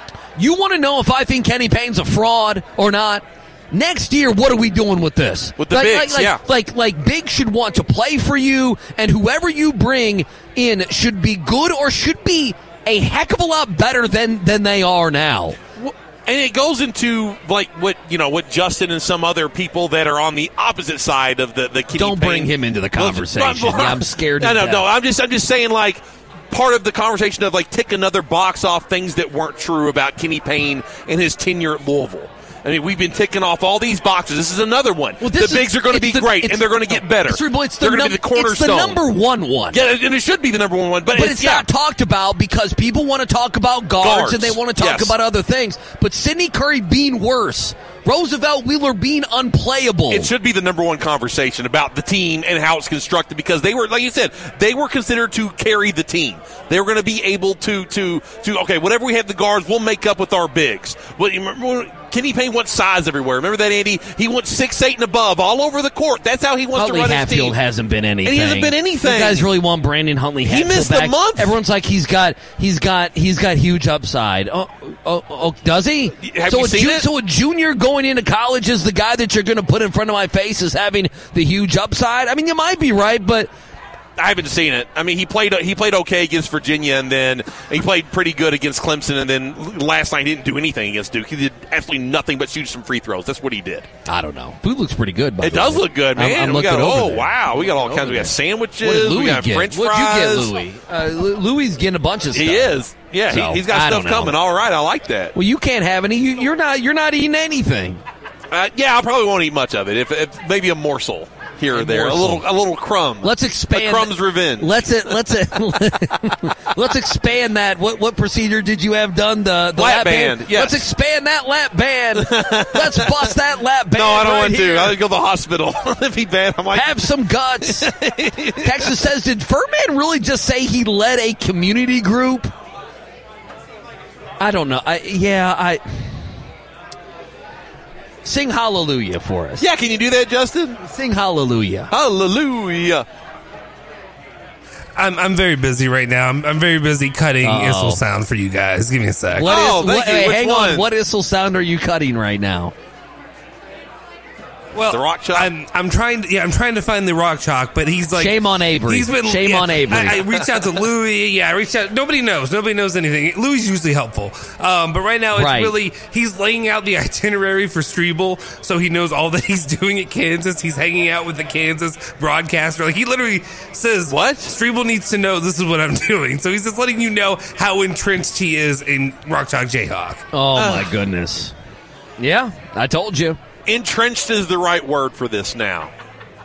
you want to know if I think Kenny Payne's a fraud or not. Next year, what are we doing with this? With the like, bigs, like, like, yeah. Like, like, big should want to play for you, and whoever you bring in should be good or should be a heck of a lot better than than they are now. and it goes into like what you know what Justin and some other people that are on the opposite side of the the Kenny Don't bring Payne- him into the conversation. Yeah, I'm scared No, to no, death. no. I'm just I'm just saying like part of the conversation of like tick another box off things that weren't true about Kenny Payne and his tenure at Louisville. I mean, we've been ticking off all these boxes. This is another one. Well, this the bigs is- are going to be it's the- great, it's- and they're going to get better. It's, well, it's the they're going to be num- the cornerstone. It's the number one one. Yeah, and it should be the number one one, but, but, it's, not talked about because people want to talk about guards, Guards, and they want to talk yes. about other things. But Sidney Curry being worse, Roosevelt Wheeler being unplayable. It should be the number one conversation about the team and how it's constructed because they were, like you said, they were considered to carry the team. They were going to be able to to to okay, whatever we have the guards, we'll make up with our bigs. But you remember, when Kenny Payne wants size everywhere. Remember that Andy? He wants six eight and above all over the court. That's how he wants Huntley to run his Hatfield team. hasn't been anything. And he hasn't been anything. You guys really want Brandon Huntley He Hatfield missed the back? month. Everyone's like he's got he's got he's got huge upside. Oh, oh, oh does he? Have so you a seen it? so a junior going into college is the guy that you're going to put in front of my face is having the huge upside. I mean, you might be right, but I haven't seen it. I mean, he played he played okay against Virginia, and then he played pretty good against Clemson, and then last night he didn't do anything against Duke. He did absolutely nothing but shoot some free throws. That's what he did. I don't know. Food looks pretty good. By It the does way. look good, man. I'm, I'm we looking got over oh there. wow, we got all Looking kinds. over We there. got sandwiches. What did Louis we got get? French What'd you get, fries. Louis? Uh, Lu- Louis getting a bunch of stuff. He is. Yeah, So, he, has I got stuff don't know. coming. All right, I like that. Well, you can't have any. You, you're not. You're not eating anything. Uh, yeah, I probably won't eat much of it. If, if maybe a morsel here or there, a morsel. little a little crumb. Let's expand. A crumb's revenge. Let's it. Let's it. let's expand that. What what procedure did you have done? The, the Lap lap, band. band, yes. Let's expand that lap band. let's bust that lap band. no, I don't right want here. to. I'll go to the hospital. That'd be bad. I might Have some guts. Texas says, did Furman really just say he led a community group? I don't know. I yeah, I sing hallelujah for us. Yeah, can you do that, Justin? Sing hallelujah. Hallelujah. I'm, I'm very busy right now. I'm, I'm very busy cutting Uh-oh. Issel sound for you guys. Give me a sec. What Oh, is- what- hey, hang on. one? What whistle sound are you cutting right now? Well, the rock chalk. I'm I'm trying to yeah I'm trying to find the rock chalk, but he's like Shame on Avery. He's been, Shame yeah, on Avery. I, I reached out to Louis. Yeah, I reached out. Nobody knows. Nobody knows anything. Louis is usually helpful, um, but right now it's Right. really he's laying out the itinerary for Strebel, so he knows all that he's doing at Kansas. He's hanging out with the Kansas broadcaster. Like he literally says, "What Strebel needs to know. This is what I'm doing." So he's just letting you know how entrenched he is in rock chalk Jayhawk. Oh Uh. my goodness. Yeah, I told you. Entrenched is the right word for this now.